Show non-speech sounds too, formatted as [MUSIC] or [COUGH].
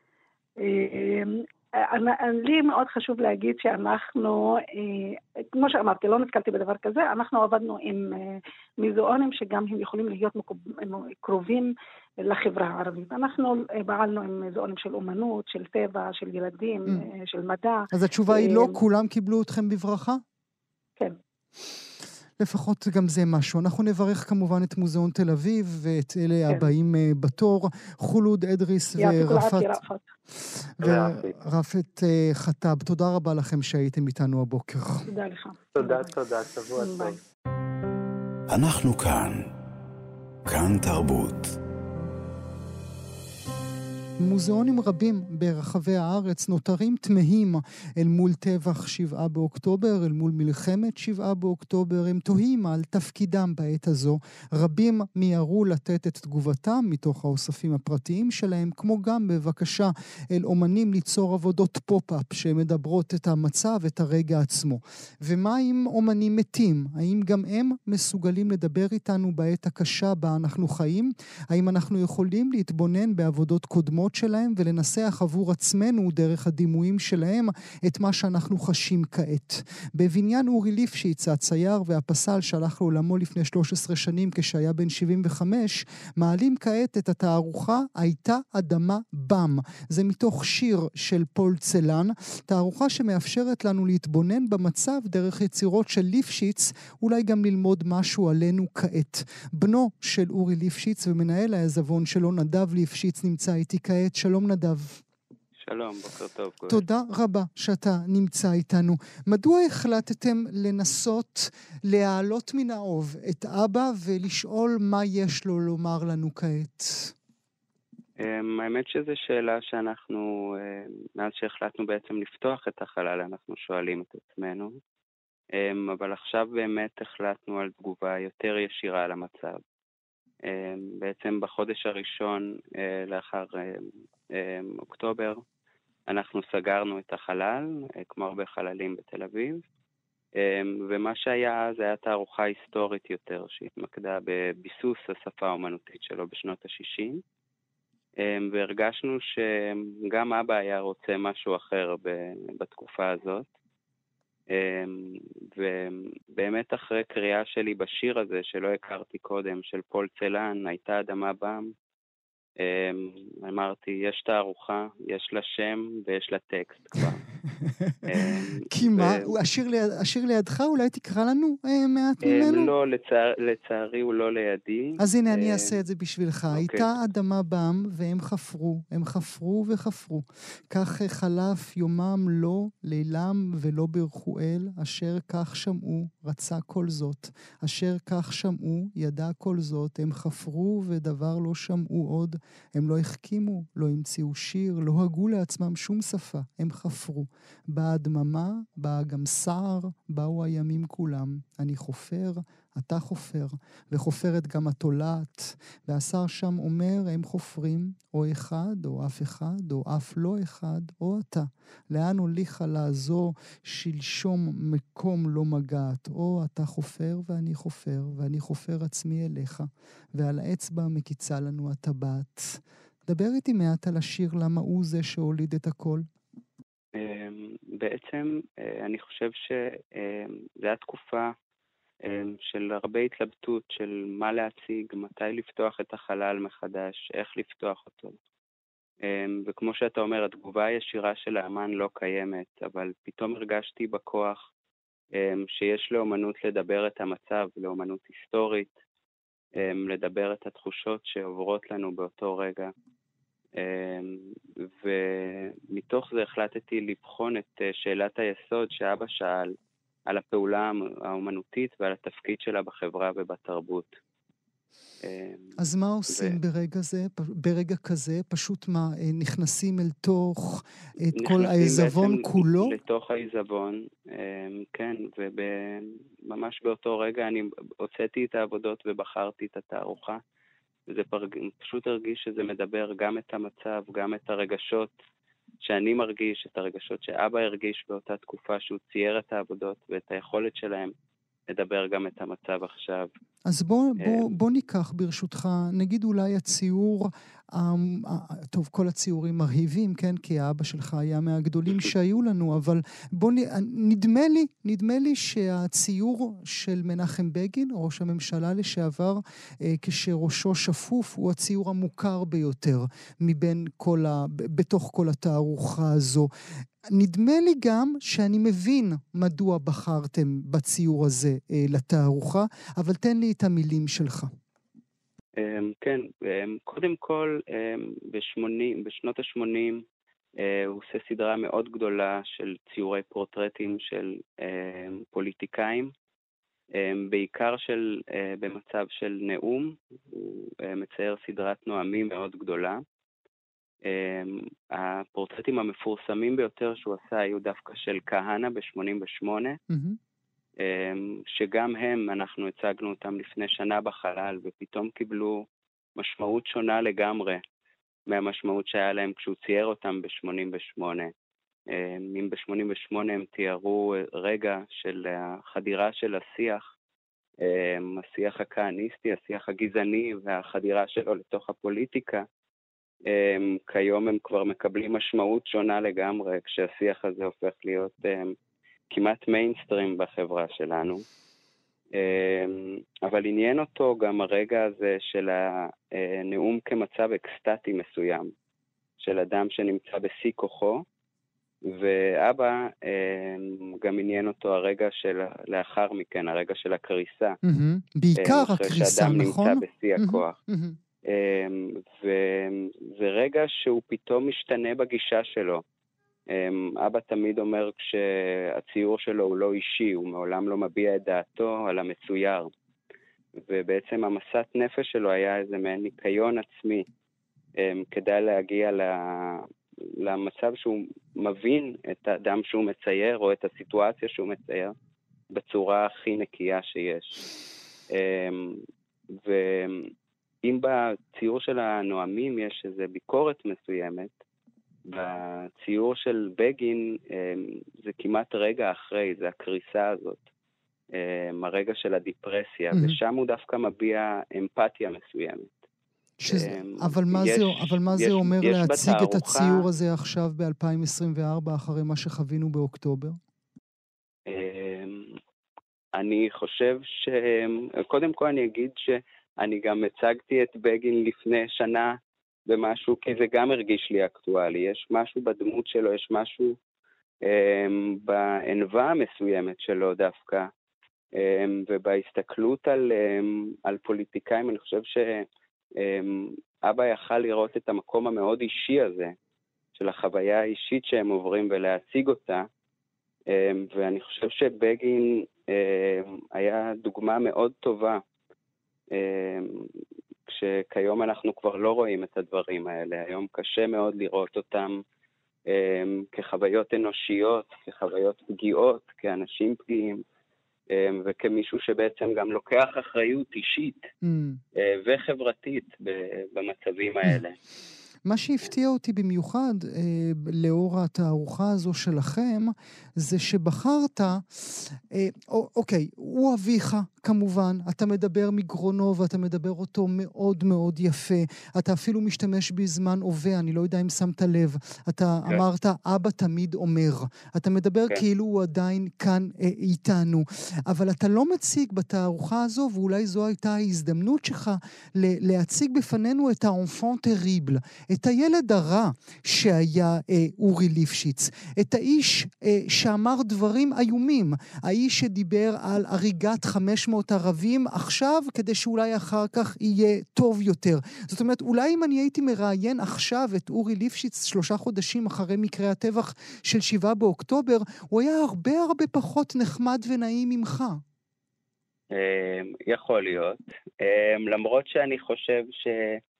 לי מאוד חשוב להגיד שאנחנו, אה, כמו שאמרתי, לא נתקלתי בדבר כזה, אנחנו עבדנו עם אה, מוזיאונים שגם הם יכולים להיות קרובים לחברה הערבית. אנחנו אה, פעלנו עם מוזיאונים של אומנות, של טבע, של ילדים, mm. של מדע. אז התשובה היא לא כולם קיבלו אתכם בברכה? כן. לפחות גם זה משהו. אנחנו נברך כמובן את מוזיאון תל אביב ואת אלה כן. הבאים בתור, חולוד אדריס ורפת. ורפת אה, חטאב, תודה רבה לכם שהייתם איתנו הבוקר. תודה לך. תודה, תודה, שבוע טוב. אנחנו כאן. כאן תרבות. מוזיאונים רבים ברחבי הארץ נותרים תמהים אל מול טבח שבעה באוקטובר, אל מול מלחמת שבעה באוקטובר. הם תוהים על תפקידם בעת הזו. רבים מיהרו לתת את תגובתם מתוך האוספים הפרטיים שלהם, כמו גם בבקשה אל אומנים ליצור עבודות פופ-אפ שמדברות את המצב, את הרגע עצמו. ומה עם אומנים מתים? האם גם הם מסוגלים לדבר איתנו בעת הקשה בה אנחנו חיים? האם אנחנו יכולים להתבונן בעבודות קודמות התחושות שלהם ולנסח עבור עצמנו, דרך הדימויים שלהם, את מה שאנחנו חשים כעת. בבניין אורי ליפשיץ, הצייר והפסל שהלך לעולמו לפני 13 שנים כשהיה בן 75, מעלים כעת את התערוכה "הייתה אדמה בם". זה מתוך שיר של פול צלן, תערוכה שמאפשרת לנו להתבונן במצב דרך יצירות של ליפשיץ, אולי גם ללמוד משהו עלינו כעת. בנו של אורי ליפשיץ ומנהל העזבון שלו, נדב ליפשיץ, נמצא איתי כעת. כעת. שלום נדב. שלום, בוקר טוב. תודה גואל. רבה שאתה נמצא איתנו. מדוע החלטתם לנסות להעלות מן האוב את אבא ולשאול מה יש לו לומר לנו כעת? אמ, האמת שזו שאלה שאנחנו, אה, מאז שהחלטנו בעצם לפתוח את החלל, אנחנו שואלים את עצמנו. אמ, אבל עכשיו באמת החלטנו על תגובה יותר ישירה על המצב. אמ, בעצם בחודש הראשון אה, לאחר אה, אה, אוקטובר אנחנו סגרנו את החלל, כמו הרבה חללים בתל אביב, ומה שהיה אז היה תערוכה היסטורית יותר, שהתמקדה בביסוס השפה האומנותית שלו בשנות ה-60. והרגשנו שגם אבא היה רוצה משהו אחר בתקופה הזאת. ובאמת אחרי קריאה שלי בשיר הזה, שלא הכרתי קודם, של פול צלן, הייתה אדמה בם, אמ, אמרתי, יש תערוכה, יש לה שם ויש לה טקסט כבר. אמ, כי מה? השיר לידך, אולי תקרא לנו אה, מעט אמ, ממנו? לא, לצערי הוא לא לידי. אז הנה, אני אעשה את זה בשבילך. אוקיי. הייתה אדמה בם, והם חפרו, הם חפרו וחפרו. כך חלף יומם לא לילם ולא ברכו אל, אשר כך שמעו, רצה כל זאת. אשר כך שמעו, ידע כל זאת, הם חפרו ודבר לא שמעו עוד. הם לא החכימו, לא המציאו שיר, לא הגו לעצמם שום שפה, הם חפרו. באה דממה, באה גם סער, באו הימים כולם. אני חופר, אתה חופר, וחופרת גם התולעת. והשר שם אומר, הם חופרים, או אחד, או אף אחד, או אף לא אחד, או אתה. לאן הוליכה לעזור שלשום מקום לא מגעת? או אתה חופר ואני חופר, ואני חופר עצמי אליך, ועל האצבע מקיצה לנו הטבעת. דבר איתי מעט על השיר, למה הוא זה שהוליד את הכל. אמ, בעצם אה, אני חושב שזו הייתה תקופה אמ, של הרבה התלבטות של מה להציג, מתי לפתוח את החלל מחדש, איך לפתוח אותו. אמ, וכמו שאתה אומר, התגובה הישירה של האמן לא קיימת, אבל פתאום הרגשתי בכוח שיש לאומנות לדבר את המצב, לאומנות היסטורית, לדבר את התחושות שעוברות לנו באותו רגע. אמ, ומתוך זה החלטתי לבחון את אה, שאלת היסוד שאבא שאל על הפעולה האומנותית ועל התפקיד שלה בחברה ובתרבות. אמ, אז מה עושים ו... ברגע זה, ברגע כזה? פשוט מה, אה, נכנסים אל תוך את כל העיזבון כולו? לתוך העיזבון, אמ, כן, וממש באותו רגע אני הוצאתי את העבודות ובחרתי את התערוכה. פרג... פשוט הרגיש שזה מדבר גם את המצב, גם את הרגשות שאני מרגיש, את הרגשות שאבא הרגיש באותה תקופה שהוא צייר את העבודות ואת היכולת שלהם לדבר גם את המצב עכשיו. אז בוא, בוא, אה, בוא ניקח ברשותך, נגיד אולי הציור אמ, טוב, כל הציורים מרהיבים, כן? כי האבא שלך היה מהגדולים [LAUGHS] שהיו לנו, אבל בוא, נדמה לי, נדמה לי שהציור של מנחם בגין, ראש הממשלה לשעבר, אה, כשראשו שפוף, הוא הציור המוכר ביותר מבין כל ה... בתוך כל התערוכה הזו. נדמה לי גם שאני מבין מדוע בחרתם בציור הזה אה, לתערוכה, אבל תן לי את המילים שלך. אמ, כן, אמ, קודם כל, אמ, ב-80, בשנות ה-80 אה, הוא עושה סדרה מאוד גדולה של ציורי פורטרטים של פוליטיקאים, בעיקר של, אה, במצב של נאום, הוא אה, מצייר סדרת נואמים מאוד גדולה. הפורטרטים המפורסמים ביותר שהוא עשה היו דווקא של כהנא ב-88, mm-hmm. אמ, שגם הם, אנחנו הצגנו אותם לפני שנה בחלל, ופתאום קיבלו משמעות שונה לגמרי מהמשמעות שהיה להם כשהוא צייר אותם ב-88. אמ, אם ב-88 הם תיארו רגע של החדירה של השיח, אמ, השיח הכהניסטי, השיח הגזעני והחדירה שלו לתוך הפוליטיקה, כיום הם כבר מקבלים משמעות שונה לגמרי, כשהשיח הזה הופך להיות כמעט מיינסטרים בחברה שלנו. אמ, אבל עניין אותו גם הרגע הזה של הנאום כמצב אקסטטי מסוים, של אדם שנמצא בשיא כוחו, ואבא אמ, גם עניין אותו הרגע של לאחר מכן, הרגע של הקריסה. בעיקר הקריסה, נכון? אחרי שאדם נמצא בשיא הכוח. אמ, וזה רגע שהוא פתאום משתנה בגישה שלו. אמ, אבא תמיד אומר כשהציור שלו הוא לא אישי, הוא מעולם לא מביע את דעתו על המצויר. ובעצם המסת נפש שלו היה איזה מעין ניקיון עצמי אמ, כדי להגיע למצב שהוא מבין את האדם שהוא מצייר או את הסיטואציה שהוא מצייר בצורה הכי נקייה שיש. אמ, ואם בציור של הנואמים יש איזו ביקורת מסוימת, בציור של בגין זה כמעט רגע אחרי, זה הקריסה הזאת, הרגע של הדיפרסיה, mm-hmm. ושם הוא דווקא מביע אמפתיה מסוימת. שזה, אבל מה, יש, זה, אבל מה יש, זה אומר להציג בתערוכה... את הציור הזה עכשיו ב-2024, אחרי מה שחווינו באוקטובר? אני חושב ש... קודם כל אני אגיד שאני גם הצגתי את בגין לפני שנה במשהו, כי זה גם הרגיש לי אקטואלי. יש משהו בדמות שלו, יש משהו um, בענווה המסוימת שלו דווקא, um, ובהסתכלות על, um, על פוליטיקאים, אני חושב שאבא יכל לראות את המקום המאוד אישי הזה, של החוויה האישית שהם עוברים ולהציג אותה, um, ואני חושב שבגין um, היה דוגמה מאוד טובה. Um, כשכיום אנחנו כבר לא רואים את הדברים האלה. היום קשה מאוד לראות אותם um, כחוויות אנושיות, כחוויות פגיעות, כאנשים פגיעים, um, וכמישהו שבעצם גם לוקח אחריות אישית mm. uh, וחברתית במצבים האלה. מה שהפתיע אותי במיוחד אה, לאור התערוכה הזו שלכם, זה שבחרת, אה, אוקיי, הוא אביך, כמובן, אתה מדבר מגרונו ואתה מדבר אותו מאוד מאוד יפה. אתה אפילו משתמש בזמן הווה, אני לא יודע אם שמת לב. אתה כן. אמרת, אבא תמיד אומר. אתה מדבר כן. כאילו הוא עדיין כאן אה, איתנו. אבל אתה לא מציג בתערוכה הזו, ואולי זו הייתה ההזדמנות שלך להציג בפנינו את האנפון טריבל, את הילד הרע שהיה אה, אורי ליפשיץ, את האיש אה, שאמר דברים איומים, האיש שדיבר על הריגת 500 ערבים עכשיו, כדי שאולי אחר כך יהיה טוב יותר. זאת אומרת, אולי אם אני הייתי מראיין עכשיו את אורי ליפשיץ שלושה חודשים אחרי מקרה הטבח של 7 באוקטובר, הוא היה הרבה הרבה פחות נחמד ונעים ממך. אמ, יכול להיות. אמ, למרות שאני חושב ש...